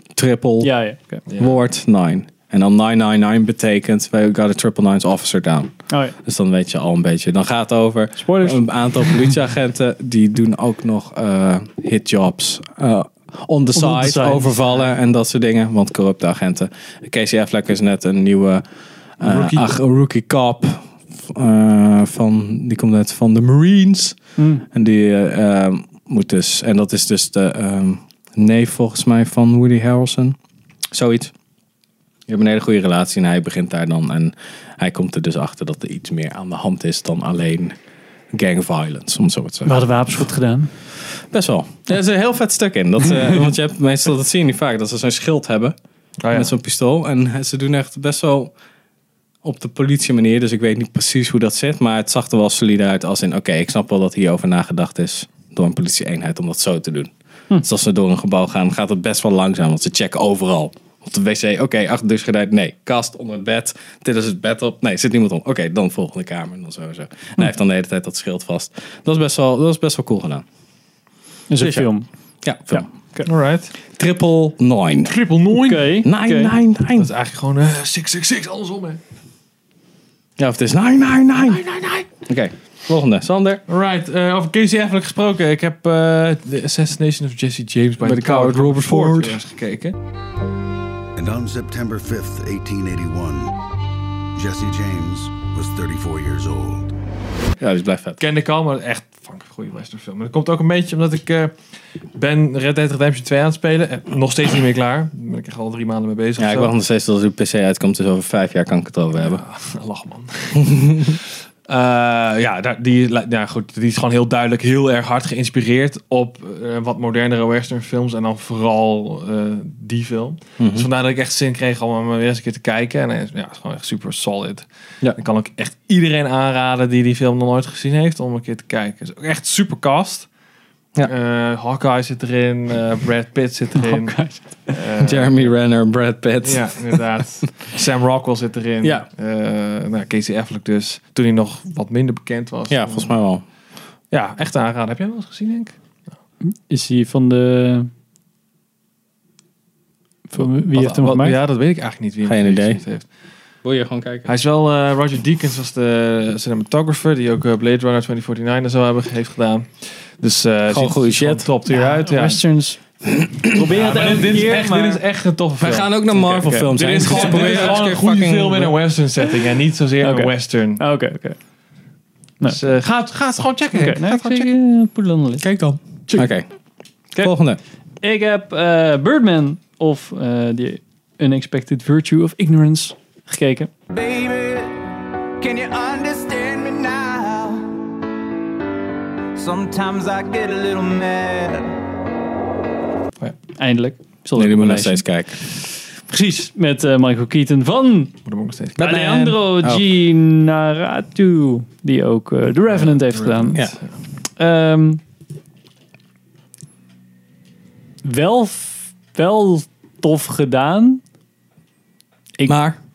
Triple Ja, ja. oké. woord nine. En dan 999 betekent... We got a triple nine's officer down. Oh ja. Dus dan weet je al een beetje. Dan gaat het over Spoilers. een aantal politieagenten. Die doen ook nog eh, hitjobs. eh, on the side, side. overvallen en dat soort dingen. Want corrupte agenten. Casey Affleck is net een nieuwe eh, ach- Rookie. rookie, cop. eh, van, die komt uit van de Marines. En die eh, eh, moet dus... En dat is dus de ehm neef volgens mij van Woody Harrelson. Zoiets. Je hebt een hele goede relatie en hij begint daar dan. En hij komt er dus achter dat er iets meer aan de hand is dan alleen gang violence, om het zo maar te We zeggen. hadden wapenschoot gedaan. Best wel. Er is een heel vet stuk in. Dat, eh, want je hebt meestal, dat zie je niet vaak, dat ze zo'n schild hebben oh ja. met zo'n pistool. En ze doen echt best wel op de politie manier. Dus ik weet niet precies hoe dat zit. Maar het zag er wel solide uit als in... Oké, ik snap wel dat hierover nagedacht is door een politieeenheid om dat zo te doen. Dus als ze door een gebouw gaan, gaat het best wel langzaam. Want ze checken overal. Op de wc, oké, achter de gordijn, nee. Kast, onder het bed, dit is het bed op. Nee, zit niemand om. Oké, dan volgende kamer en dan zo en zo. En hij heeft dan de hele tijd dat schild vast. Dat is best wel, dat is best wel cool gedaan. Dus een Dus ja. film. Ja, film. Alright. Triple nine. Triple nine. Oké. Nine, oké. nine, nine. Dat is eigenlijk gewoon eh, 666 andersom, hè. Ja, of het is nine, nine, nine. Oké, volgende. Sander. Alright, eh, over Casey Affleck gesproken. Ik heb eh The Assassination of Jesse James bij, de Coward Robert Ford weer eens gekeken. And on September 5th, 1881, Jesse James was 34 years old. Ja, die blijft vet. Kende ik al, maar echt fucking goede westernfilm. En dat komt ook een beetje omdat ik eh, ben Red Dead Redemption 2 aan het spelen. Eh, nog steeds niet meer klaar. Daar ben ik echt al drie maanden mee bezig. Ja, of ik zo. wacht nog steeds tot de PC uitkomt, dus over vijf jaar kan ik het over hebben. Lach man. Eh, ja, daar- die, li- ja, goed, die is gewoon heel duidelijk heel erg hard geïnspireerd op eh, wat modernere westernfilms. En dan vooral eh, die film. Mhm. Dus vandaar dat ik echt zin kreeg om hem weer eens een keer te kijken. En hij is, ja, het is gewoon echt super solid. Ja. Ik kan ook echt iedereen aanraden die die film nog nooit gezien heeft om een keer te kijken. Het is ook echt super cast. Ja. Eh, Hawkeye zit erin, eh, Brad Pitt zit erin. Eh, Jeremy Renner, Brad Pitt. ja, inderdaad. Sam Rockwell zit erin. Ja. Eh, nou, Casey Affleck dus. Toen hij nog wat minder bekend was. Ja, volgens mij wel. Ja, echt aanraden. Heb jij hem wel eens gezien, denk ik? Is die van de... Van wie heeft hem gemaakt? Ja, dat weet ik eigenlijk niet wie hem Geen idee. geregisseerd heeft. Wil je gewoon kijken? Hij is wel... eh, Roger Deakins was de cinematographer die ook eh, Blade Runner 2049 en zo hebben, heeft gedaan. Dus eh, ziet er goede shit. gewoon top tier uit. Ja. Westerns. Probeer het Ja, maar elke dit, dit, is keer, echt, maar- dit is echt een toffe Wij film. gaan ook naar Marvel films. Dit hè? is Dus gewoon, probeer dit is eens gewoon een keer goede fucking- film in een western setting. En niet zozeer Oké. een western. Oké, Ah, oké. Dus eh, ga, het- ga het gewoon checken. Oké, Henk. Ga nou, het ik gewoon zeg, checken. eh, poedel aan de list. Kijk dan. Oké. Volgende. Ik heb eh, Birdman of eh The Unexpected Virtue of Ignorance gekeken. Baby, can you understand me now? Sometimes I get a little mad. Oh Eindelijk. Ik Zal Jullie even moeten nog lijstje. steeds kijken. Precies, met eh, Michael Keaton van Moet hem ook nog steeds Batman. Alejandro Oh. Ginaratu. Die ook eh, The Revenant heeft gedaan. Ja. Ehm, wel, f- wel tof gedaan. Ik- Maar,